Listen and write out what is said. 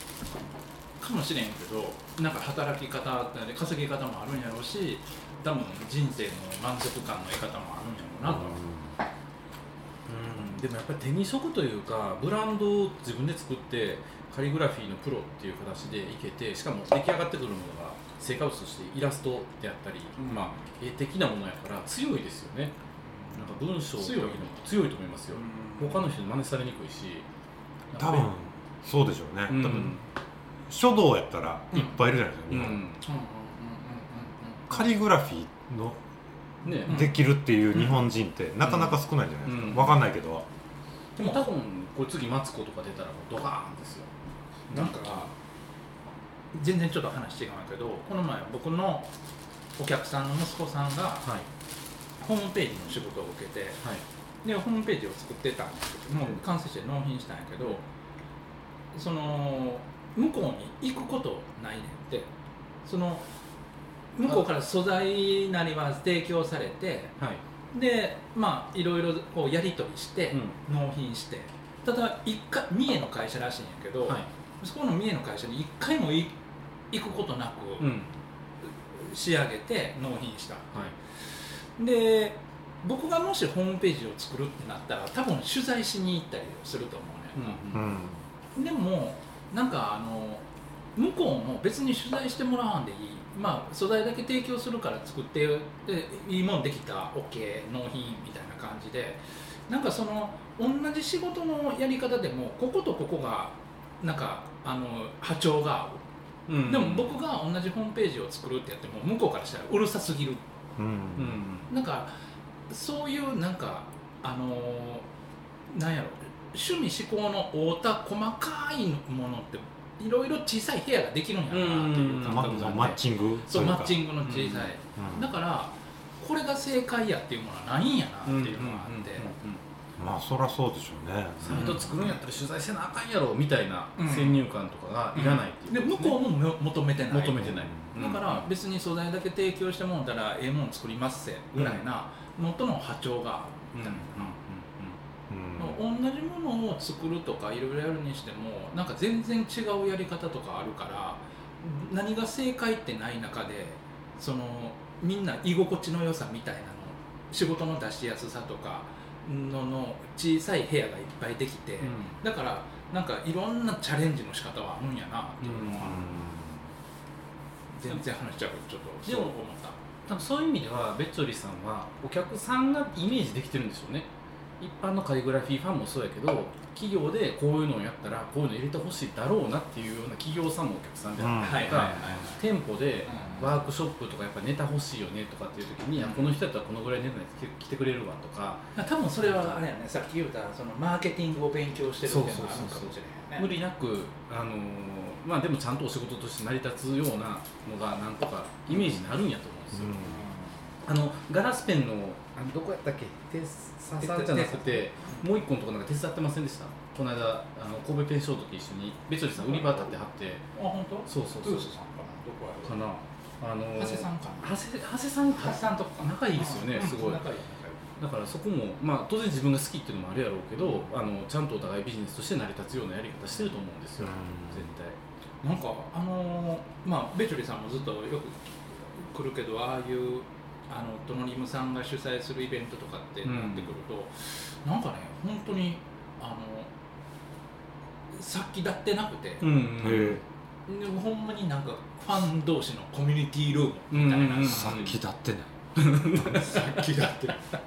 かもしれんけどなんか働き方だったり稼ぎ方もあるんやろうし多分人生の満足感の得方もあるんやろうなと、うんでもやっぱり手に職というかブランドを自分で作ってカリグラフィーのプロっていう形でいけてしかも出来上がってくるものが成果物としてイラストであったり、まあ、絵的なものやから強いですよねなんか文章強いとか強いと思いますよ他の人に真似されにくいし多分そうでしょうね、うん多分書道やったらいっぱいいるじゃないですか、う日本んカリグラフィーのねできるっていう日本人ってなかなか少ないじゃないですか、うんわかんないけどでも多分これ次マツコとか出たらもうドカーンですよなんか全然ちょっと話違うんやけどこの前僕のお客さんの息子さんがはいホームページの仕事を受けてはいでホームページを作ってたんですけどもう完成して納品したんやけどその向こうに行くことないねんってその向こうから素材なりは提供されてはいでまあいろいろこうやり取りして納品して、ただ一回三重の会社らしいんやけど、はいそこの三重の会社に一回もい行くことなくうん仕上げて納品した、はいで僕がもしホームページを作るってなったら多分取材しに行ったりすると思うね、うんでもなんかあの向こうも別に取材してもらわんでいいまあ素材だけ提供するから作ってでいいもんできた OK 納品みたいな感じでなんかその同じ仕事のやり方でもこことここがなんかあの波長が合うでも僕が同じホームページを作るってやっても向こうからしたらうるさすぎるうんなんかそういうなんかあのーなんやろ趣味思考の合うた細かいものっていろいろ小さい部屋ができるんやろうなっていう感ま覚があってマッチングそうマッチングングの小さい、だからこれが正解やっていうものはないんやなっていうのがあって、まあそりゃそうでしょうねサイト作るんやったら取材せなあかんやろみたいなうん先入観とかがいらないっていう、で向こうもも求めてない求めてない、だから別に素材だけ提供してもらったらええもん作りますせぐらいなのとの波長があるみたいな、うん同じものを作るとかいろいろやるにしてもなんか全然違うやり方とかあるから何が正解ってない中でそのみんな居心地の良さみたいなの仕事の出しやすさとかのの小さい部屋がいっぱいできて、だからなんかいろんなチャレンジの仕方はあるんやなっていうのは、全然話しちゃうけどちょっとそう思った。多分そういう意味ではベッチョリさんはお客さんがイメージできてるんでしょうね一般のカリグラフィーファンもそうやけど企業でこういうのをやったらこういうの入れてほしいだろうなっていうような企業さんのお客さんであったりとか、はいはいはいはい店舗でうんワークショップとかやっぱネタ欲しいよねとかっていう時に、いやこの人やったらこのぐらいネタに来てくれるわとか多分それはあれやねさっき言うたそのマーケティングを勉強してるっていうのがあるかもしれへん無ね理なく、あのーまあ、でもちゃんとお仕事として成り立つようなのがなんとかイメージになるんやと思うんですよ、あのガラスペンのあのどこやったっけ手ささんじゃなくてもう一個のとこなんか手伝ってませんでしたこの間あの神戸ペンショートと一緒にベチョリさん売り場立ってはってあ本当そうそうトそうゥースさんかなどこやかろなあのー長谷さんか長な谷長谷さん長谷さんとか仲いいですよねすごい仲いいだからそこも、まあ、当然自分が好きっていうのもあるやろうけどあのちゃんとお互いビジネスとして成り立つようなやり方してると思うんですよ、絶対なんかあのーまあベチョリさんもずっとよく来るけどああいうあのトノリムさんが主催するイベントとかってなってくると、なんかね本当にあのさっきだってなくて、うん、へでもほんまになんかファン同士のコミュニティルームみたいな、うんうんうんさっきだってねさっきだって